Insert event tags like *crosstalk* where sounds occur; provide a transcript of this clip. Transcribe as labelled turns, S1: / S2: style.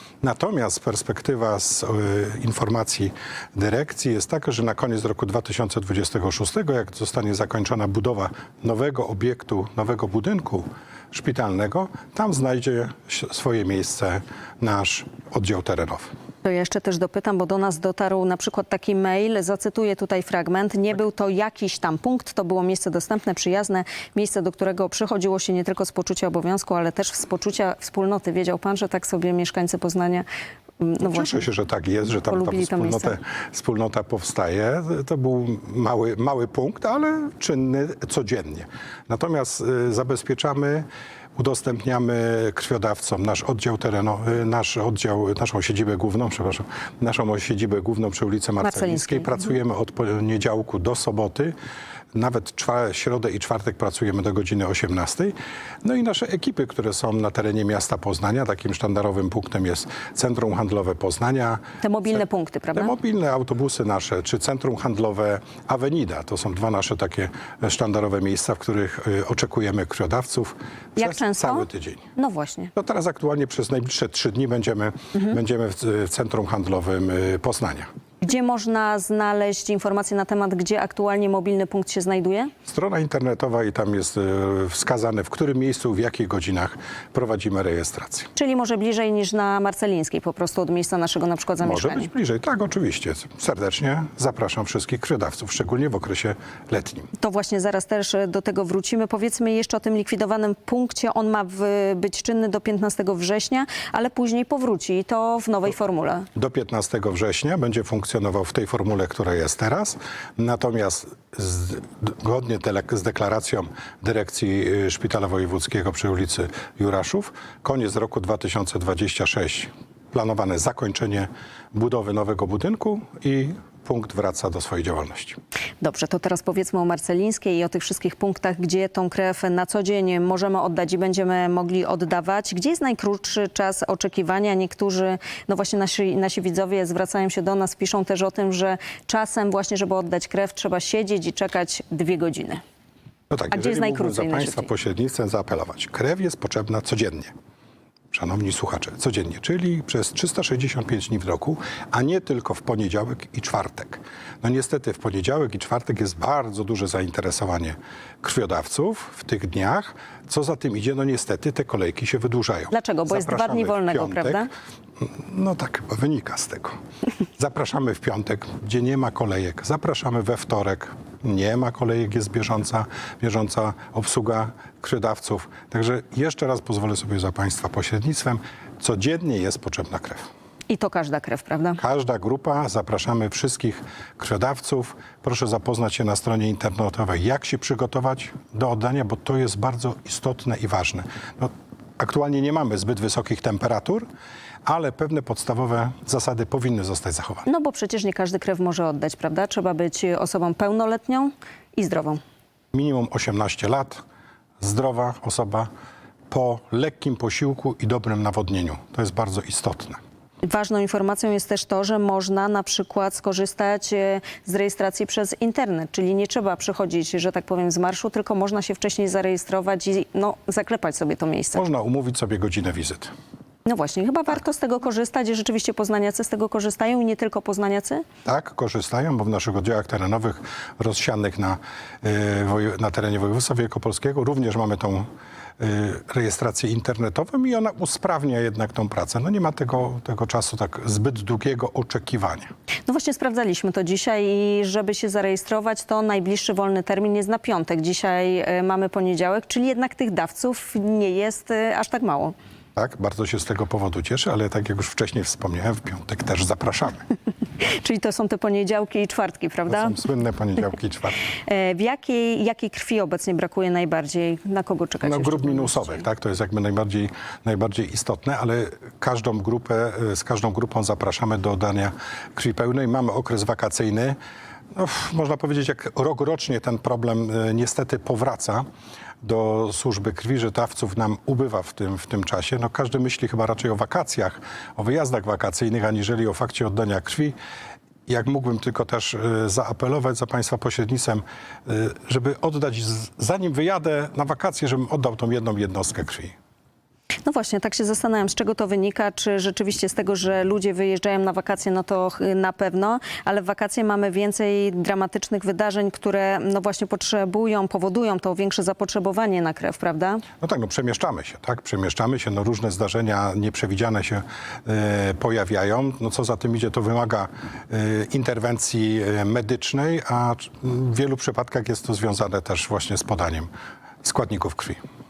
S1: Natomiast perspektywa z y, informacji dyrekcji jest taka, że na koniec roku 2026, jak zostanie zakończona budowa nowego obiektu, nowego budynku szpitalnego, tam znajdzie swoje miejsce nasz oddział terenowy.
S2: To jeszcze też dopytam, bo do nas dotarł na przykład taki mail, zacytuję tutaj fragment. Nie był to jakiś tam punkt, to było miejsce dostępne, przyjazne, miejsce, do którego przychodziło się nie tylko z poczucia obowiązku, ale też z poczucia wspólnoty. Wiedział pan, że tak sobie mieszkańcy Poznania, no
S1: Cieszę się, że tak jest, że tam ta wspólnota, wspólnota powstaje. To był mały, mały punkt, ale czynny codziennie. Natomiast y, zabezpieczamy, udostępniamy krwiodawcom nasz oddział terenowy, nasz oddział, naszą siedzibę główną, przepraszam, naszą siedzibę główną przy ulicy
S2: Marcelińskiej.
S1: Marcelińskiej. Pracujemy od poniedziałku do soboty. Nawet środę i czwartek pracujemy do godziny 18. No i nasze ekipy, które są na terenie miasta Poznania. Takim sztandarowym punktem jest Centrum Handlowe Poznania.
S2: te mobilne punkty, prawda?
S1: Te mobilne autobusy nasze, czy Centrum Handlowe Avenida, to są dwa nasze takie sztandarowe miejsca, w których y, oczekujemy krwiodawców
S2: Jak
S1: przez
S2: często?
S1: cały tydzień.
S2: No właśnie.
S1: No teraz aktualnie przez najbliższe trzy dni będziemy,
S2: Mhm.
S1: będziemy w, w Centrum Handlowym y, Poznania.
S2: Gdzie można znaleźć informacje na temat, gdzie aktualnie mobilny punkt się znajduje?
S1: Strona internetowa i tam jest y, wskazane, w którym miejscu, w jakich godzinach prowadzimy rejestrację.
S2: Czyli może bliżej niż na Marcelińskiej, po prostu od miejsca naszego na przykład
S1: Może
S2: zamieszkania.
S1: być bliżej, tak oczywiście. Serdecznie zapraszam wszystkich krwiodawców, szczególnie w okresie letnim.
S2: To właśnie zaraz też e, do tego wrócimy. Powiedzmy jeszcze o tym likwidowanym punkcie. On ma być czynny do 15 września, ale później powróci i to w nowej formule.
S1: Do 15 września będzie funkcjonował w tej formule, która jest teraz. Natomiast zgodnie z deklaracją dyrekcji y, Szpitala Wojewódzkiego przy ulicy Juraszów, koniec roku 2026 planowane zakończenie budowy nowego budynku i punkt wraca do swojej działalności.
S2: Dobrze, to teraz powiedzmy o Marcelińskiej i o tych wszystkich punktach, gdzie tą krew na co dzień możemy oddać i będziemy mogli oddawać. Gdzie jest najkrótszy czas oczekiwania? Niektórzy, no właśnie nasi, nasi widzowie zwracają się do nas, piszą też o tym, że czasem właśnie, żeby oddać krew, trzeba siedzieć i czekać dwie godziny.
S1: No tak,
S2: A gdzie jest najkrócej,
S1: za Państwa pośrednictwem zaapelować. Krew jest potrzebna codziennie. Szanowni słuchacze, codziennie, czyli przez 365 dni w roku, a nie tylko w poniedziałek i czwartek. No niestety w poniedziałek i czwartek jest bardzo duże zainteresowanie krwiodawców w tych dniach. Co za tym idzie, no niestety te kolejki się wydłużają.
S2: Dlaczego? Bo jest dwa
S1: Zapraszamy
S2: dni wolnego,
S1: piątek.
S2: prawda?
S1: No tak chyba wynika z tego. *laughs* Zapraszamy w piątek, gdzie nie ma kolejek. Zapraszamy we wtorek. Nie ma kolejek, jest bieżąca, bieżąca obsługa krwiodawców. Także jeszcze raz pozwolę sobie za Państwa pośrednictwem. Codziennie jest potrzebna krew.
S2: I to każda krew, prawda?
S1: Każda grupa, zapraszamy wszystkich krwiodawców. Proszę zapoznać się na stronie internetowej, jak się przygotować do oddania, bo to jest bardzo istotne i ważne. No, aktualnie nie mamy zbyt wysokich temperatur, ale pewne podstawowe zasady powinny zostać zachowane.
S2: No bo przecież nie każdy krew może oddać, prawda? Trzeba być osobą pełnoletnią i zdrową.
S1: Minimum 18 lat, zdrowa osoba po lekkim posiłku i dobrym nawodnieniu. To jest bardzo istotne.
S2: Ważną informacją jest też to, że można na przykład skorzystać e, z rejestracji przez internet, czyli nie trzeba przychodzić, że tak powiem, z marszu, tylko można się wcześniej zarejestrować i no, zaklepać sobie to miejsce.
S1: Można umówić sobie godzinę wizyty.
S2: No właśnie, chyba warto z tego korzystać i rzeczywiście poznaniacy z tego korzystają i nie tylko poznaniacy?
S1: Tak, korzystają, bo w naszych oddziałach terenowych rozsianych na, e, na terenie województwa wielkopolskiego również mamy tą rejestrację internetową i ona usprawnia jednak tą pracę. No nie ma tego, tego czasu tak zbyt długiego oczekiwania.
S2: No właśnie sprawdzaliśmy to dzisiaj i żeby się zarejestrować, to najbliższy wolny termin jest na piątek. Dzisiaj e, mamy poniedziałek, czyli jednak tych dawców nie jest e, aż tak mało.
S1: Tak, bardzo się z tego powodu cieszę, ale tak jak już wcześniej wspomniałem, w piątek też zapraszamy. *laughs*
S2: Czyli to są te poniedziałki i czwartki,
S1: To
S2: prawda?
S1: są słynne poniedziałki i czwartki. *laughs*
S2: E, W jakiej, jakiej krwi obecnie brakuje najbardziej? Na kogo czekacie?
S1: No,
S2: w
S1: grup minusowych, tak? To jest jakby najbardziej, najbardziej istotne, ale każdą grupę, e, z każdą grupą zapraszamy do oddania krwi pełnej. Mamy okres wakacyjny. No, można powiedzieć, jak rok rocznie ten problem e, niestety powraca do służby krwi, że nam ubywa w tym, w tym czasie. No, każdy myśli chyba raczej o wakacjach, o wyjazdach wakacyjnych, aniżeli o fakcie oddania krwi. Jak mógłbym tylko też e, zaapelować za Państwa pośrednictwem, e, żeby oddać, zanim wyjadę na wakacje, żebym oddał tą jedną jednostkę krwi.
S2: No właśnie, tak się zastanawiam, z czego to wynika, czy rzeczywiście z tego, że ludzie wyjeżdżają na wakacje, no to na pewno, ale w wakacje mamy więcej dramatycznych wydarzeń, które no właśnie potrzebują, powodują to większe zapotrzebowanie na krew, prawda?
S1: No tak, no przemieszczamy się, tak? Przemieszczamy się, no różne zdarzenia nieprzewidziane się e, pojawiają. No co za tym idzie, to wymaga e, interwencji e, medycznej, a w wielu przypadkach jest to związane też właśnie z podaniem składników krwi.